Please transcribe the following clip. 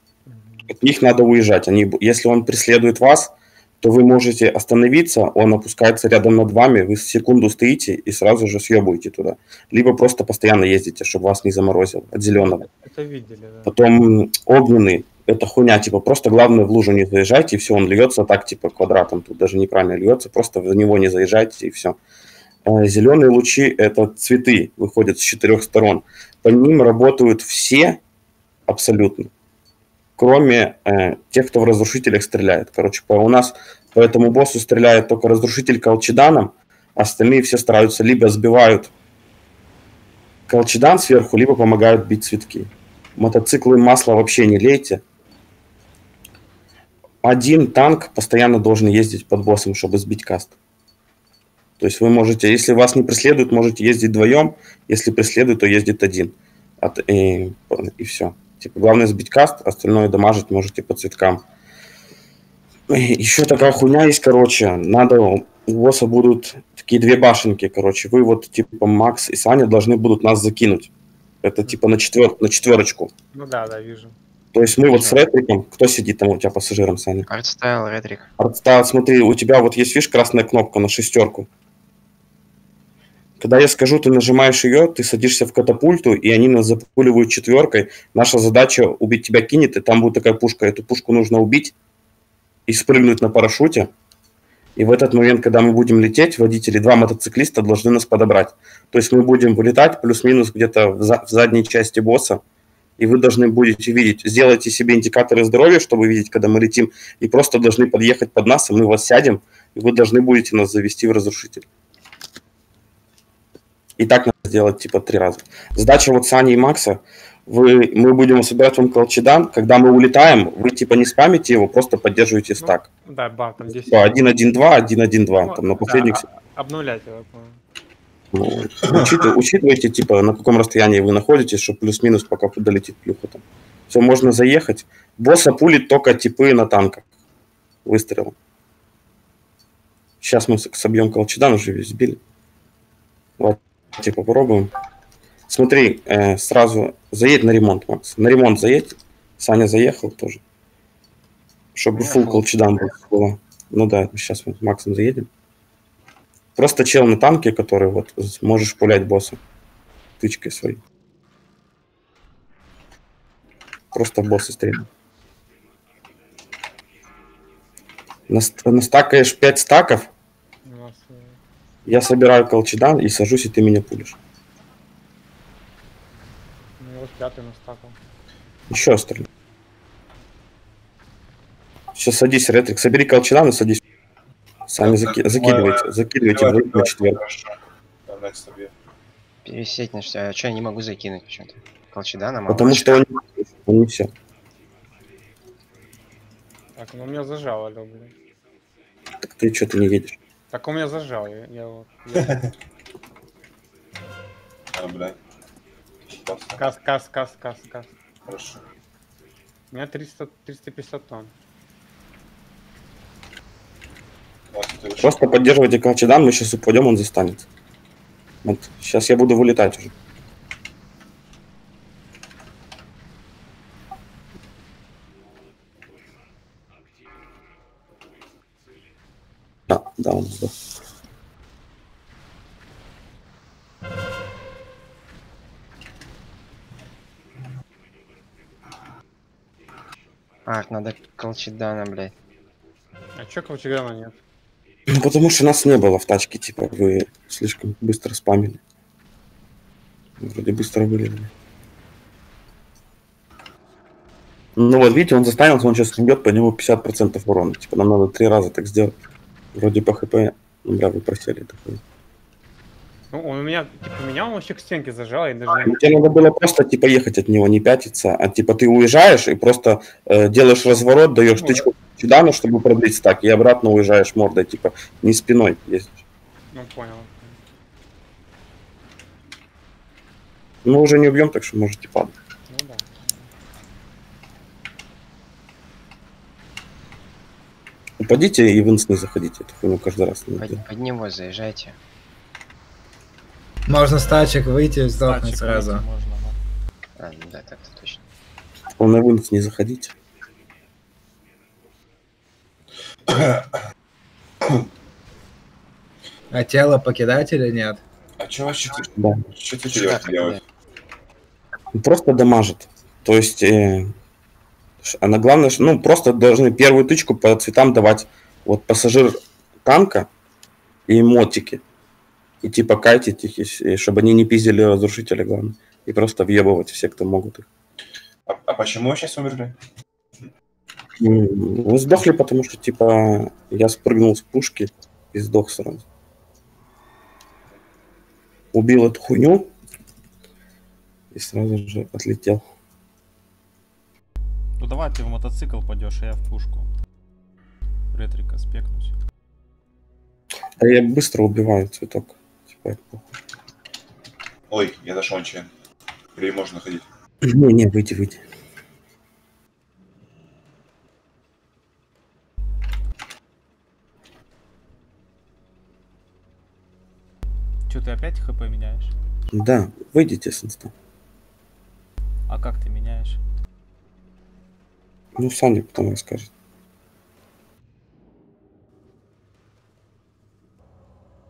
От них надо уезжать. Они, если он преследует вас, то вы можете остановиться, он опускается рядом над вами, вы секунду стоите и сразу же съебываете туда. Либо просто постоянно ездите, чтобы вас не заморозил от зеленого. Это видели, да. Потом огненный, это хуйня, типа просто главное в лужу не заезжайте, и все, он льется так, типа квадратом, тут даже неправильно льется, просто в него не заезжайте, и все. Зеленые лучи – это цветы, выходят с четырех сторон. По ним работают все абсолютно. Кроме э, тех, кто в разрушителях стреляет. Короче, по, у нас по этому боссу стреляет только разрушитель колчеданом, остальные все стараются либо сбивают колчедан сверху, либо помогают бить цветки. Мотоциклы масло вообще не лейте. Один танк постоянно должен ездить под боссом, чтобы сбить каст. То есть вы можете, если вас не преследуют, можете ездить вдвоем. Если преследуют, то ездит один. От, и, и все. Типа, главное сбить каст, остальное дамажить можете по цветкам. Еще такая хуйня есть, короче. Надо, у босса будут такие две башенки, короче. Вы вот, типа, Макс и Саня должны будут нас закинуть. Это типа на, четвер... на четверочку. Ну да, да, вижу. То есть мы вот с Ретриком, кто сидит там у тебя пассажиром, Саня? Артстайл, ретрик. Артстайл, смотри, у тебя вот есть, видишь, красная кнопка на шестерку. Когда я скажу, ты нажимаешь ее, ты садишься в катапульту, и они нас запуливают четверкой. Наша задача убить тебя кинет, и там будет такая пушка. Эту пушку нужно убить и спрыгнуть на парашюте. И в этот момент, когда мы будем лететь, водители, два мотоциклиста должны нас подобрать. То есть мы будем вылетать плюс-минус где-то в, за, в задней части босса, и вы должны будете видеть, сделайте себе индикаторы здоровья, чтобы видеть, когда мы летим, и просто должны подъехать под нас, и мы вас сядем, и вы должны будете нас завести в разрушитель. И так надо сделать типа три раза. Задача вот Сани и Макса, вы, мы будем собирать вам колчедан, когда мы улетаем, вы типа не спамите его, просто поддерживаете стак. Ну, да, бам, там 10. Типа 1-1-2, 1-1-2, Ну, там на да, последних... а- обнулять его. Ну, учитывайте, учитывайте, типа, на каком расстоянии вы находитесь, чтобы плюс-минус пока долетит плюха там. Все, можно заехать. Босса пулит только типы на танках. Выстрелом. Сейчас мы собьем колчедан, уже сбили. Вот, типа, попробуем. Смотри, э, сразу заедь на ремонт, Макс. На ремонт заедь. Саня заехал тоже. Чтобы фул колчедан был. было. Ну да, сейчас мы с Максом заедем. Просто чел на танке, который вот можешь пулять босса тычкой своей. Просто босса. Нас- Настакаешь 5 стаков, я собираю колчедан и сажусь, и ты меня пулишь. ну, вот пятый настакал. Еще стреляй. Сейчас садись, Ретрик, собери колчедан и садись. Сами заки- закидывайте, закидывайте Давай, на давай, next тебе. Пересеть на что? А что я не могу закинуть почему-то? Колчедана могу. Потому что он, он не все. Так, ну меня зажало, блин. Так ты что-то не едешь. Так он меня зажал, я, я вот... я- А. Классно. Кас, кас, кас, кас, кас. Хорошо. У меня 300, 350 тонн. Просто поддерживайте колчедан, мы сейчас упадем, он застанет. Вот, сейчас я буду вылетать уже. Да, да, он сдох. Ах, надо колчедана, блядь. А чё Колчегана нет? Ну, потому что нас не было в тачке, типа, вы слишком быстро спамили. Вроде быстро вылезли. Ну вот, видите, он застанился, он сейчас бьет по нему 50% урона. Типа, нам надо три раза так сделать. Вроде по хп, ну, бля, вы просели такой. Ну, он у меня, типа, меня он вообще к стенке зажал, и даже... Ну, Тебе надо было просто, типа, ехать от него, не пятиться, а, типа, ты уезжаешь и просто э, делаешь разворот, даешь Ну, тычку сюда, ну, чтобы продлить стак, и обратно уезжаешь мордой, типа, не спиной ездишь. Ну, понял. Мы уже не убьем, так что можете падать. Ну да. Упадите и в инс не заходите. Это хуйню каждый раз надо Под, под него заезжайте. Можно с тачек выйти и сдохнуть сразу. можно, да. А, ну да, так-то точно. Он в инс не заходите. А тело покидать или нет? А что вообще Да. Что ты Так, делать? Он Просто дамажит. То есть, э, она главное, что, ну, просто должны первую тычку по цветам давать вот пассажир танка и мотики. И типа кайтить их, и- чтобы они не пиздили разрушителя, главное. И просто въебывать все, кто могут их. А, а почему сейчас умерли? Вы сдохли, потому что, типа, я спрыгнул с пушки и сдох сразу. Убил эту хуйню и сразу же отлетел. Ну давай ты в мотоцикл пойдешь, а я в пушку. Ретрика спекнусь. А я быстро убиваю цветок. Типа, это похуй. Ой, я нашел ЧН. Или можно ходить. Не, не, выйди, выйди. Че, ты опять хп меняешь? Да, выйдите с инста. А как ты меняешь? Ну, Саня потом расскажет.